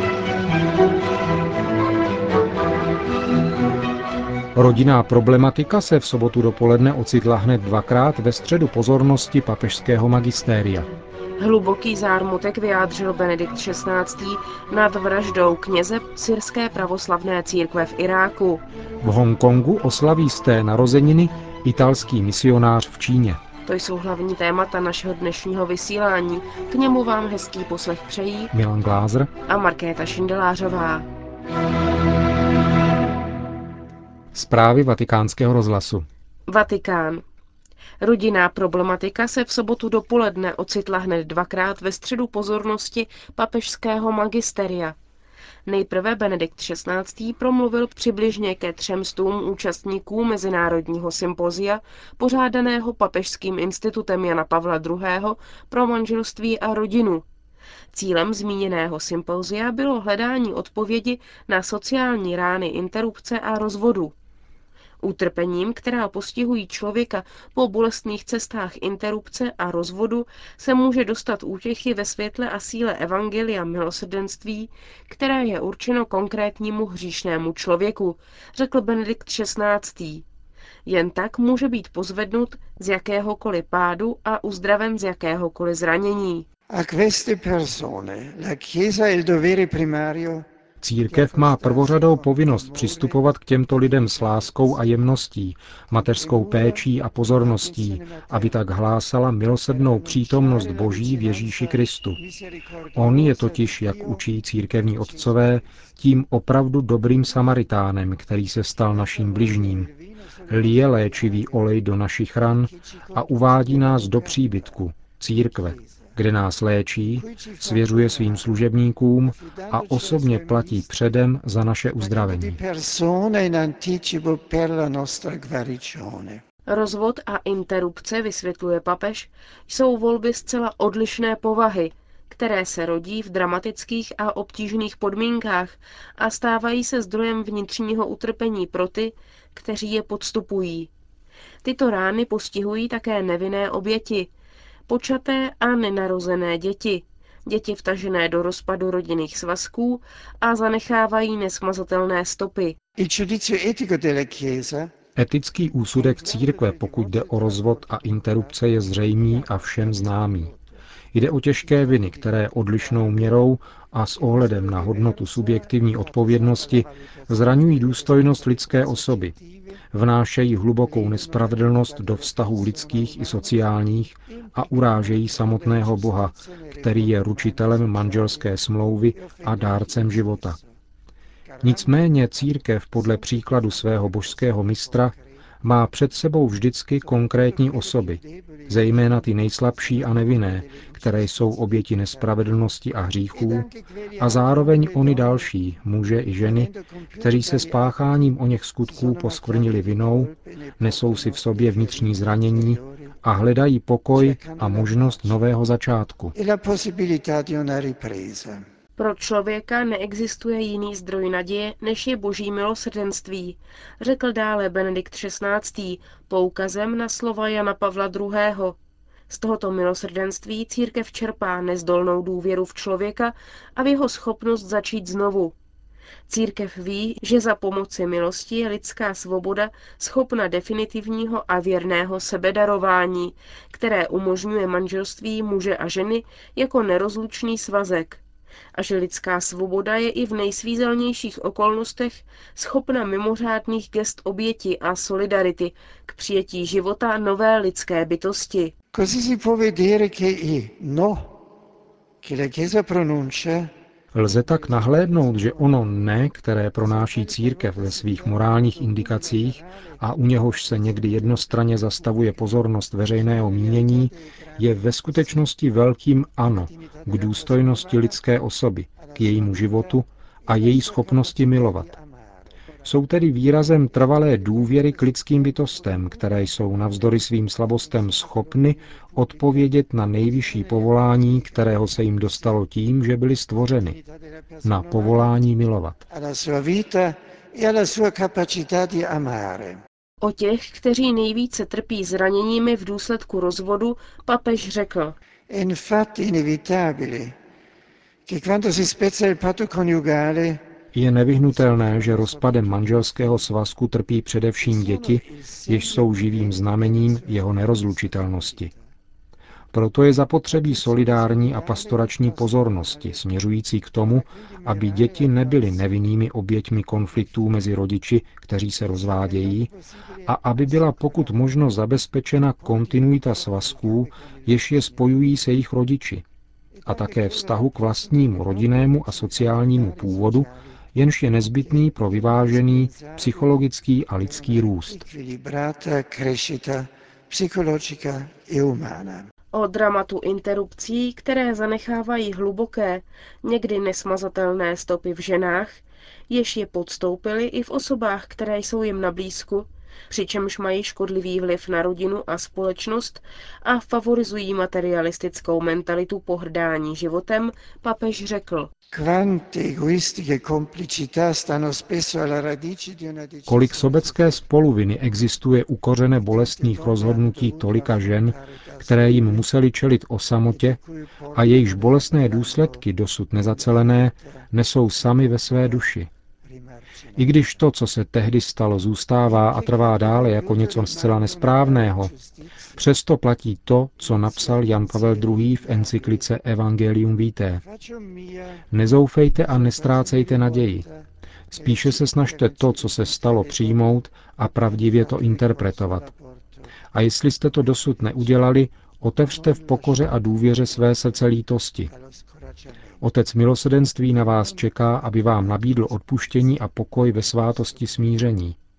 Rodinná problematika se v sobotu dopoledne ocitla hned dvakrát ve středu pozornosti papežského magistéria. Hluboký zármutek vyjádřil Benedikt XVI. nad vraždou kněze syrské pravoslavné církve v Iráku. V Hongkongu oslaví z té narozeniny italský misionář v Číně. To jsou hlavní témata našeho dnešního vysílání. K němu vám hezký poslech přejí Milan Glázer a Markéta Šindelářová. Zprávy vatikánského rozhlasu. Vatikán. Rodinná problematika se v sobotu dopoledne ocitla hned dvakrát ve středu pozornosti papežského magisteria. Nejprve Benedikt XVI. promluvil přibližně ke třemstům účastníků Mezinárodního sympozia, pořádaného Papežským institutem Jana Pavla II. pro manželství a rodinu. Cílem zmíněného sympozia bylo hledání odpovědi na sociální rány interrupce a rozvodu. Utrpením, která postihují člověka po bolestných cestách interrupce a rozvodu, se může dostat útěchy ve světle a síle Evangelia milosrdenství, které je určeno konkrétnímu hříšnému člověku, řekl Benedikt XVI. Jen tak může být pozvednut z jakéhokoliv pádu a uzdraven z jakéhokoliv zranění. A queste persone la Chiesa il dovere primario Církev má prvořadou povinnost přistupovat k těmto lidem s láskou a jemností, mateřskou péčí a pozorností, aby tak hlásala milosrdnou přítomnost Boží v Ježíši Kristu. On je totiž, jak učí církevní otcové, tím opravdu dobrým samaritánem, který se stal naším bližním. Lije léčivý olej do našich ran a uvádí nás do příbytku, církve, kde nás léčí, svěřuje svým služebníkům a osobně platí předem za naše uzdravení. Rozvod a interrupce, vysvětluje papež, jsou volby zcela odlišné povahy, které se rodí v dramatických a obtížných podmínkách a stávají se zdrojem vnitřního utrpení pro ty, kteří je podstupují. Tyto rány postihují také nevinné oběti, počaté a nenarozené děti, děti vtažené do rozpadu rodinných svazků a zanechávají nesmazatelné stopy. Etický úsudek církve, pokud jde o rozvod a interrupce, je zřejmý a všem známý. Jde o těžké viny, které odlišnou měrou a s ohledem na hodnotu subjektivní odpovědnosti zraňují důstojnost lidské osoby, vnášejí hlubokou nespravedlnost do vztahů lidských i sociálních a urážejí samotného Boha, který je ručitelem manželské smlouvy a dárcem života. Nicméně církev podle příkladu svého božského mistra má před sebou vždycky konkrétní osoby, zejména ty nejslabší a nevinné, které jsou oběti nespravedlnosti a hříchů, a zároveň oni další, muže i ženy, kteří se spácháním o něch skutků poskvrnili vinou, nesou si v sobě vnitřní zranění a hledají pokoj a možnost nového začátku. Pro člověka neexistuje jiný zdroj naděje, než je boží milosrdenství, řekl dále Benedikt XVI. poukazem na slova Jana Pavla II. Z tohoto milosrdenství církev čerpá nezdolnou důvěru v člověka a v jeho schopnost začít znovu. Církev ví, že za pomoci milosti je lidská svoboda schopna definitivního a věrného sebedarování, které umožňuje manželství muže a ženy jako nerozlučný svazek, a že lidská svoboda je i v nejsvízelnějších okolnostech schopna mimořádných gest oběti a solidarity k přijetí života nové lidské bytosti. Così si può vedere che no che la Chiesa pronuncia Lze tak nahlédnout, že ono ne, které pronáší církev ve svých morálních indikacích a u něhož se někdy jednostranně zastavuje pozornost veřejného mínění, je ve skutečnosti velkým ano k důstojnosti lidské osoby, k jejímu životu a její schopnosti milovat. Jsou tedy výrazem trvalé důvěry k lidským bytostem, které jsou navzdory svým slabostem schopny odpovědět na nejvyšší povolání, kterého se jim dostalo tím, že byli stvořeny, na povolání milovat. e alla sua capacità di amare. O těch, kteří nejvíce trpí zraněními v důsledku rozvodu, papež řekl. Infatti inevitabile che quando si spezza il patto coniugale Je nevyhnutelné, že rozpadem manželského svazku trpí především děti, jež jsou živým znamením jeho nerozlučitelnosti. Proto je zapotřebí solidární a pastorační pozornosti, směřující k tomu, aby děti nebyly nevinnými oběťmi konfliktů mezi rodiči, kteří se rozvádějí, a aby byla pokud možno zabezpečena kontinuita svazků, jež je spojují se jejich rodiči, a také vztahu k vlastnímu rodinnému a sociálnímu původu, jenž je nezbytný pro vyvážený psychologický a lidský růst. O dramatu interrupcí, které zanechávají hluboké, někdy nesmazatelné stopy v ženách, jež je podstoupily i v osobách, které jsou jim na blízku, přičemž mají škodlivý vliv na rodinu a společnost a favorizují materialistickou mentalitu pohrdání životem, papež řekl. Kolik sobecké spoluviny existuje u kořene bolestných rozhodnutí tolika žen, které jim museli čelit o samotě a jejichž bolestné důsledky dosud nezacelené nesou sami ve své duši. I když to, co se tehdy stalo, zůstává a trvá dále jako něco zcela nesprávného, přesto platí to, co napsal Jan Pavel II. v encyklice Evangelium Vitae. Nezoufejte a nestrácejte naději. Spíše se snažte to, co se stalo, přijmout a pravdivě to interpretovat. A jestli jste to dosud neudělali, otevřte v pokoře a důvěře své srdce lítosti. Otec milosedenství na vás čeká, aby vám nabídl odpuštění a pokoj ve svátosti smíření.